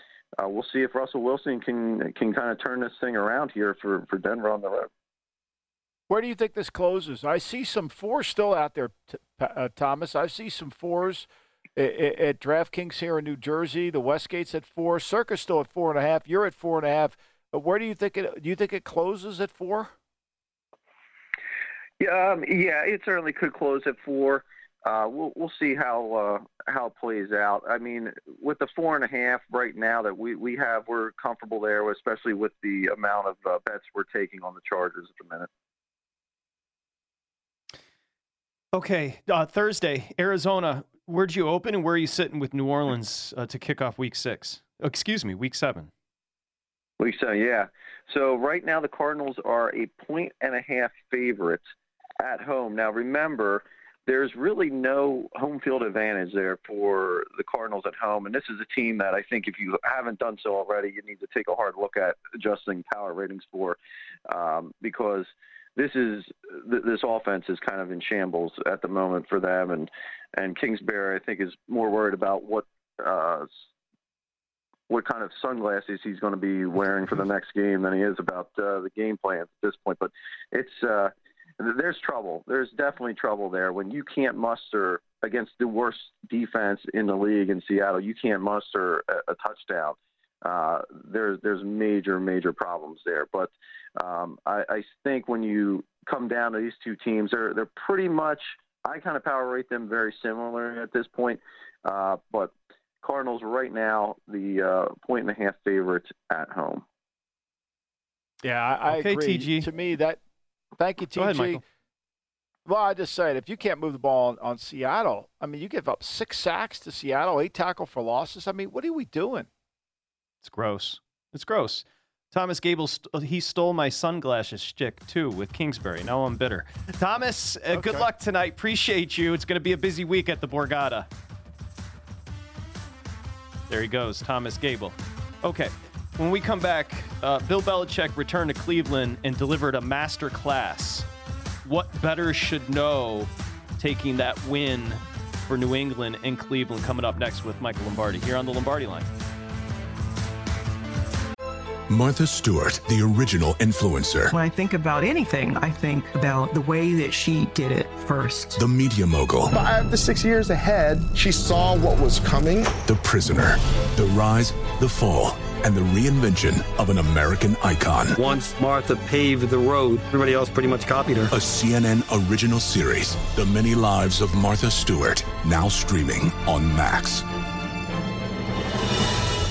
uh, we'll see if Russell Wilson can can kind of turn this thing around here for, for Denver on the road. Where do you think this closes? I see some fours still out there, uh, Thomas. I see some fours at, at DraftKings here in New Jersey. The Westgate's at four. Circa still at four and a half. You're at four and a half. But where do you think it? Do you think it closes at four? Yeah, um, yeah, it certainly could close at four. Uh, we'll we'll see how uh, how it plays out. I mean, with the four and a half right now that we, we have, we're comfortable there, especially with the amount of uh, bets we're taking on the Chargers at the minute. Okay, uh, Thursday, Arizona. Where'd you open, and where are you sitting with New Orleans uh, to kick off Week Six? Oh, excuse me, Week Seven. Week seven, yeah. So right now the Cardinals are a point and a half favorites at home. Now remember, there's really no home field advantage there for the Cardinals at home, and this is a team that I think if you haven't done so already, you need to take a hard look at adjusting power ratings for, um, because this is this offense is kind of in shambles at the moment for them, and and Kingsbury I think is more worried about what uh, what kind of sunglasses he's going to be wearing for the next game than he is about uh, the game plan at this point. But it's uh, there's trouble. There's definitely trouble there when you can't muster against the worst defense in the league in Seattle. You can't muster a, a touchdown. Uh, there's there's major major problems there. But um, I, I think when you come down to these two teams, they're they're pretty much I kind of power rate them very similar at this point. Uh, but Cardinals right now the uh, point and a half favorites at home. Yeah, I, I Okay, agree. TG. To me, that thank you, TG. Ahead, Michael. Well, I just said if you can't move the ball on, on Seattle, I mean, you give up six sacks to Seattle, eight tackle for losses. I mean, what are we doing? It's gross. It's gross. Thomas Gable, st- he stole my sunglasses stick too with Kingsbury. Now I'm bitter. Thomas, uh, good luck tonight. Appreciate you. It's going to be a busy week at the Borgata. There he goes, Thomas Gable. Okay, when we come back, uh, Bill Belichick returned to Cleveland and delivered a master class. What better should know taking that win for New England and Cleveland coming up next with Michael Lombardi here on the Lombardi line. Martha Stewart, the original influencer. When I think about anything, I think about the way that she did it first. The media mogul. Five to six years ahead, she saw what was coming. The prisoner. The rise, the fall, and the reinvention of an American icon. Once Martha paved the road, everybody else pretty much copied her. A CNN original series, The Many Lives of Martha Stewart, now streaming on Max.